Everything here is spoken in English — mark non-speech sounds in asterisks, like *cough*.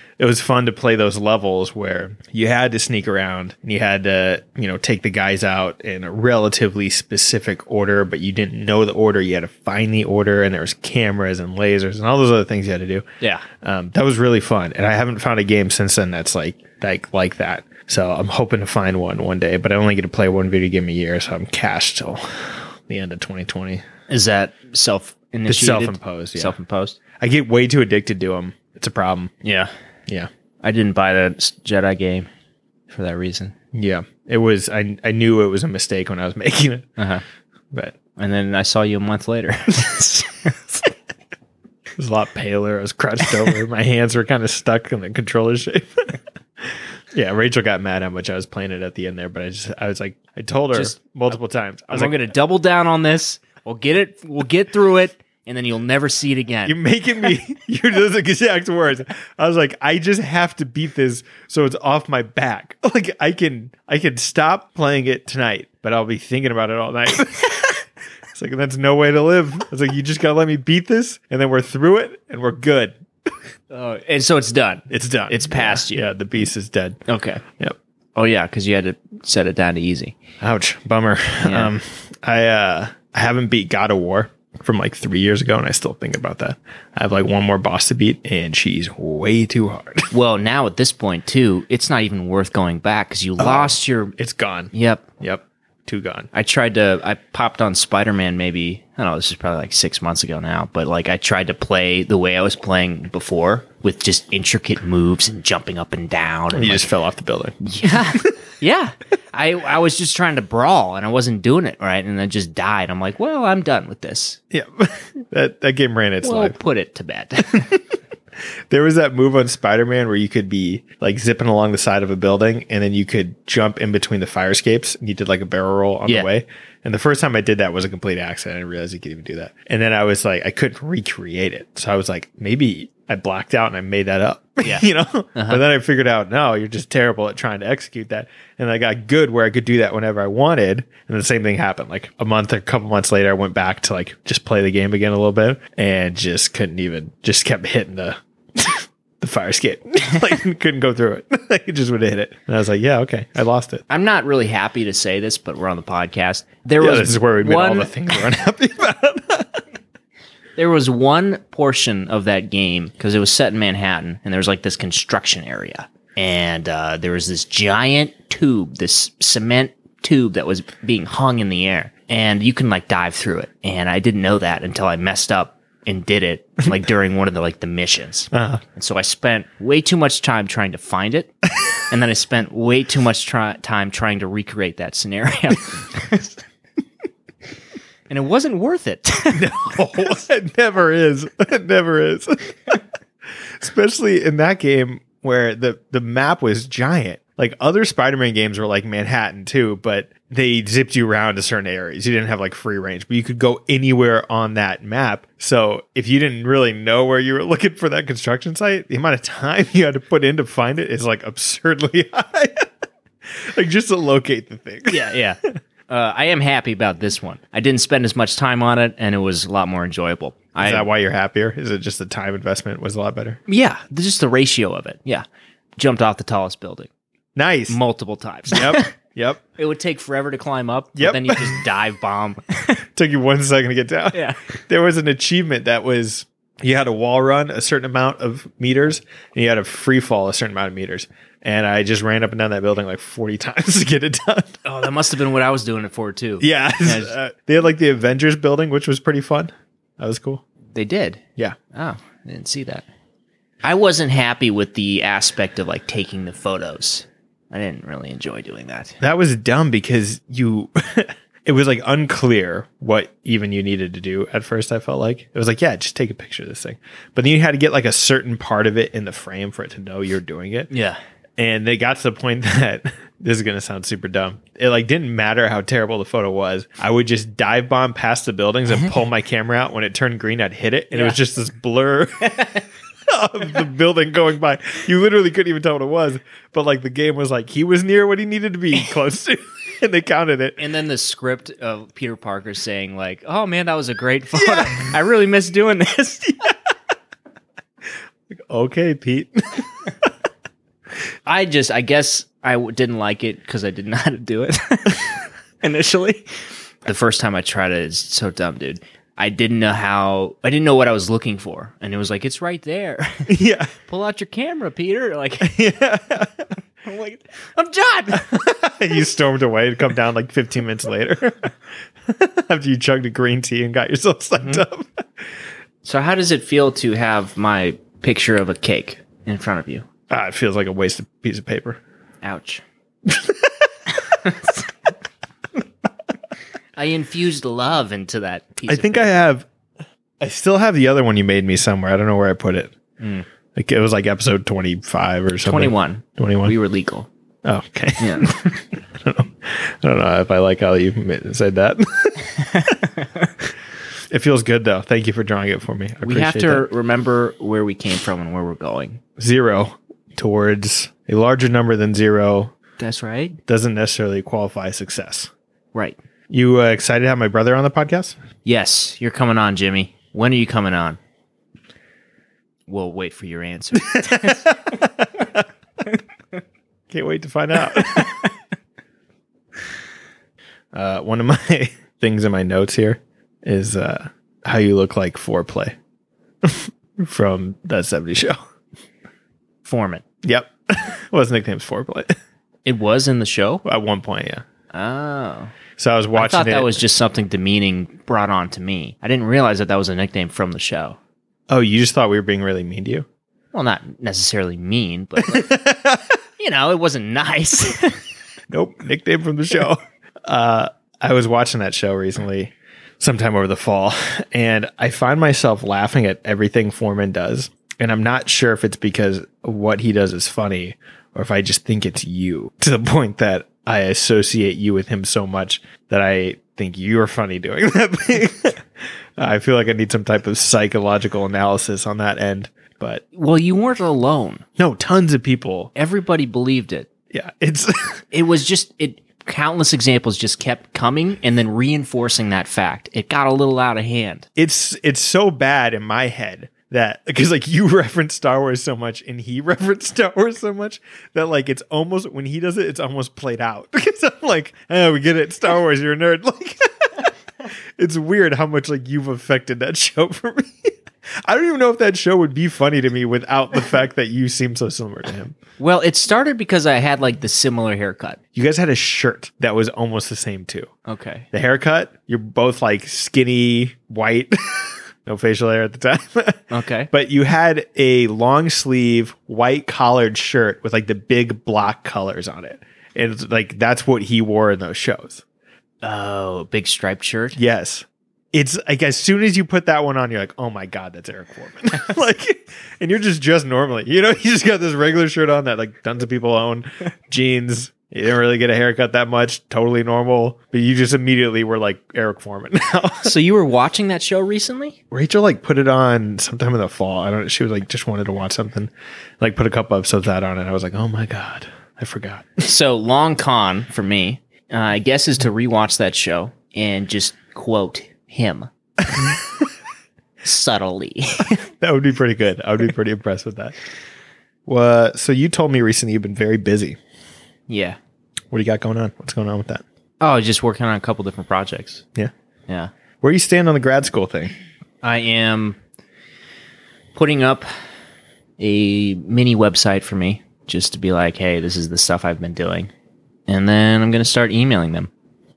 it was fun to play those levels where you had to sneak around and you had to, you know, take the guys out in a relatively specific order, but you didn't know the order. You had to find the order, and there was cameras and lasers and all those other things you had to do. yeah. Um, that was really fun, and I haven't found a game since then that's like like like that. So I'm hoping to find one one day, but I only get to play one video game a year, so I'm cashed till the end of 2020. Is that self initiated? self-imposed, yeah. Self imposed. I get way too addicted to them. It's a problem. Yeah. Yeah, I didn't buy that s- Jedi game for that reason. yeah. It was. I I knew it was a mistake when I was *laughs* making it, Uh-huh. but And then I saw you a month *laughs* later. I was a lot paler. I was crouched *laughs* over. My hands were kind of stuck in the controller shape. *laughs* yeah, Rachel got mad how much I was playing it at the end there, but I just I was like I told her Just- multiple times. I I'm was like, gonna double down on this. We'll get it. We'll get through it, and then you'll never see it again. You're making me. *laughs* You're those exact words. I was like, I just have to beat this, so it's off my back. *laughs* Like I can, I can stop playing it tonight, but I'll be thinking about it all *laughs* night. it's like that's no way to live. I was like, you just gotta let me beat this, and then we're through it, and we're good. oh, and so it's done. It's done. It's past yeah, you. Yeah, the beast is dead. Okay. Yep. Oh yeah, because you had to set it down to easy. Ouch. Bummer. Yeah. Um, I uh, I haven't beat God of War from like three years ago, and I still think about that. I have like one more boss to beat, and she's way too hard. *laughs* Well, now at this point too, it's not even worth going back because you lost your. it's gone. Yep. Yep. Two gone. I tried to I popped on Spider Man maybe I don't know, this is probably like six months ago now, but like I tried to play the way I was playing before with just intricate moves and jumping up and down and You like, just fell off the building. Yeah. *laughs* yeah. I I was just trying to brawl and I wasn't doing it right and I just died. I'm like, well, I'm done with this. Yeah. *laughs* that that game ran its Well life. put it to bed. *laughs* There was that move on Spider Man where you could be like zipping along the side of a building and then you could jump in between the fire escapes and you did like a barrel roll on Yeah. the way. And the first time I did that was a complete accident. I didn't realize you could even do that. And then I was like, I couldn't recreate it. So I was like, maybe I blacked out and I made that up. *laughs* Yeah. Uh-huh. you know? But then I figured out, no, you're just terrible at trying to execute that. And I got good where I could do that whenever I wanted. And the same thing happened. Like a month or a couple months later, I went back to like just play the game again a little bit and just couldn't even, just kept hitting the the fire escape. *laughs* like couldn't go through it. *laughs* I just would have hit it. And I was like, yeah, okay, I lost it. I'm not really happy to say this, but we're on the podcast. There Yeah, was this is where we admit all one, the things *laughs* we're unhappy about. There was one portion of that game because it was set in Manhattan, and there was like this construction area, and uh, there was this giant tube, this cement tube that was being hung in the air, and you can like dive through it. And I didn't know that until I messed up and did it like during one of the like the missions. Uh-huh. And so I spent way too much time trying to find it, and then I spent way too much try- time trying to recreate that scenario. *laughs* and it wasn't worth it. *laughs* *laughs* Oh, it never is. It never is. *laughs* Especially in that game where the, the map was giant. Like other Spider Man games were like Manhattan too, but they zipped you around to certain areas. You didn't have like free range, but you could go anywhere on that map. So if you didn't really know where you were looking for that construction site, the amount of time *laughs* you had to put in to find it is like absurdly *laughs* high. like just to locate the thing. yeah, yeah. Uh, I am happy about this one. I didn't spend as much time on it, and it was a lot more enjoyable. I, Is that why you're happier? Is it just the time investment was a lot better? yeah, th- just the ratio of it. Yeah, jumped off the tallest building Nice. multiple times. yep. *laughs* Yep. it would take forever to climb up. Yep. But then you *laughs* just dive bomb. Took you one second to get down. yeah, There was an achievement that was you had a wall run a certain amount of meters and you had a free fall a certain amount of meters. And I just ran up and down that building like 40 *laughs* times to get it done. Oh, that must have been what I was doing it for too. *laughs* Yeah. Uh, they had like the Avengers building, which was pretty fun. That was cool. they did. Yeah. Oh, I didn't see that. I wasn't happy with the aspect of like taking the photos. I didn't really enjoy doing that. That was dumb because you, *laughs* it was like unclear what even you needed to do at first. I felt like it was like, yeah, just take a picture of this thing. But then you had to get like a certain part of it in the frame for it to know you're doing it. Yeah. and they got to the point *laughs* that this is going to sound super dumb. It like didn't matter how terrible the photo was. I would just dive bomb past the buildings and pull my camera out. When it turned green, I'd hit it, and it was Yeah. just this blur *laughs* of the building going by. You literally couldn't even tell what it was. But like the game was like he was near what he needed *laughs* to be close to, and they counted it. And then the script of Peter Parker saying like, "Oh man, that was a great photo. *laughs* I really miss doing this." *laughs* Okay, Pete. *laughs* I just, I guess, I w- didn't like it because I didn't know *laughs* how to do it initially. The first time I tried it, it's so dumb, dude. I didn't know how. I didn't know what I was looking for, and it was like, "It's right there. *laughs* yeah, Pull out your camera, Peter." *laughs* Like, yeah. I'm like, "I'm John." *laughs* you stormed away and come down like 15 minutes later *laughs* after you chugged a green tea and got yourself *laughs* sucked Mm-hmm. up. So, how does it feel to have my picture of a cake in front of you? Ah, it feels like a wasted piece of paper. Ouch. *laughs* I infused love into that piece. I think I have. I still have the other one you made me somewhere. I don't know where I put it. Like it was like episode twenty five or something. Hmm. twenty-one. Twenty one. We were legal. oh, okay. Yeah. *laughs* I don't know if I like how you ma- *laughs* said that. it feels good though. Thank you for drawing it for me. I *laughs* we have to appreciate that. remember where we came from and where we're going. zero towards a larger number than zero That's right. doesn't necessarily qualify success. Right. You uh, excited to have my brother on the podcast? Yes, you're coming on, Jimmy. When are you coming on? We'll wait for your *laughs* answer. Can't wait to find out. *laughs* uh, one of my *laughs* things in my notes here is uh, how you look like foreplay *laughs* from that 70 show. Form it. Yep. *laughs* well, his nickname's foreplay *laughs* It was in the show. at one point, yeah. Oh. So I was I watching thought that it. was just something demeaning brought on to me. I didn't realize that that was a nickname from the show. oh, you just thought we were being really mean to you? Well, not necessarily mean, but *laughs* like, you know, it wasn't nice. *laughs* Nope, nickname from the show. *laughs* uh, I was watching that show recently, sometime over the fall, *laughs* and I find myself laughing at everything Foreman does. And I'm not sure if it's because what he does is funny or if I just think it's you *laughs* to the point that I associate you with him so much that I think you're funny doing *laughs* that thing. I feel like I need some type of psychological analysis on that end. But well, you weren't alone. no, tons of people. Everybody believed it. Yeah, it's *laughs* It was just it. Countless examples just kept coming and then reinforcing that fact. It got a little out of hand. it's it's so bad in my head that because like you *laughs* reference Star Wars so much and he *laughs* referenced Star Wars so much that like it's almost when he does it it's almost played out *laughs* because I'm like oh we get it Star Wars *laughs* you're a nerd like it's weird how much like you've affected that *laughs* show for me I don't even know if that show would be funny to me without the fact that you seem so similar to him. Well, it started because I had like the similar haircut. You guys had a shirt that was almost the same too. Okay. The haircut, you're both like skinny, white, *laughs* no facial hair at the time. *laughs* Okay. but you had a long sleeve white collared shirt with like the big block colors on it. And it's like that's what he wore in those shows. Oh, big striped shirt. Yes. It's like as soon as you put that one on, you're like, oh my god, that's Eric Foreman. *laughs* like, and you're just just normally, you know, you just got this regular shirt on that like tons of people own, jeans. You didn't really get a haircut that much, totally normal. But you just immediately were like Eric Foreman. *laughs* Now So you were watching that show recently? Rachel like put it on sometime in the fall. I don't. She was like just wanted to watch something, like put a couple episodes of that on, and I was like, oh my god, I forgot. *laughs* So long con for me, uh, I guess, is to rewatch that show and just quote him subtly. *laughs* that would be pretty good. I would be pretty impressed with that. Well, so you told me recently you've been very busy. yeah. What do you got going on? What's going on with that? Oh, just working on a couple different projects. Yeah. Yeah. Where you stand on the grad school thing? I am putting up a mini website for me just to be like, hey, this is the stuff I've been doing. And then I'm going to start emailing them.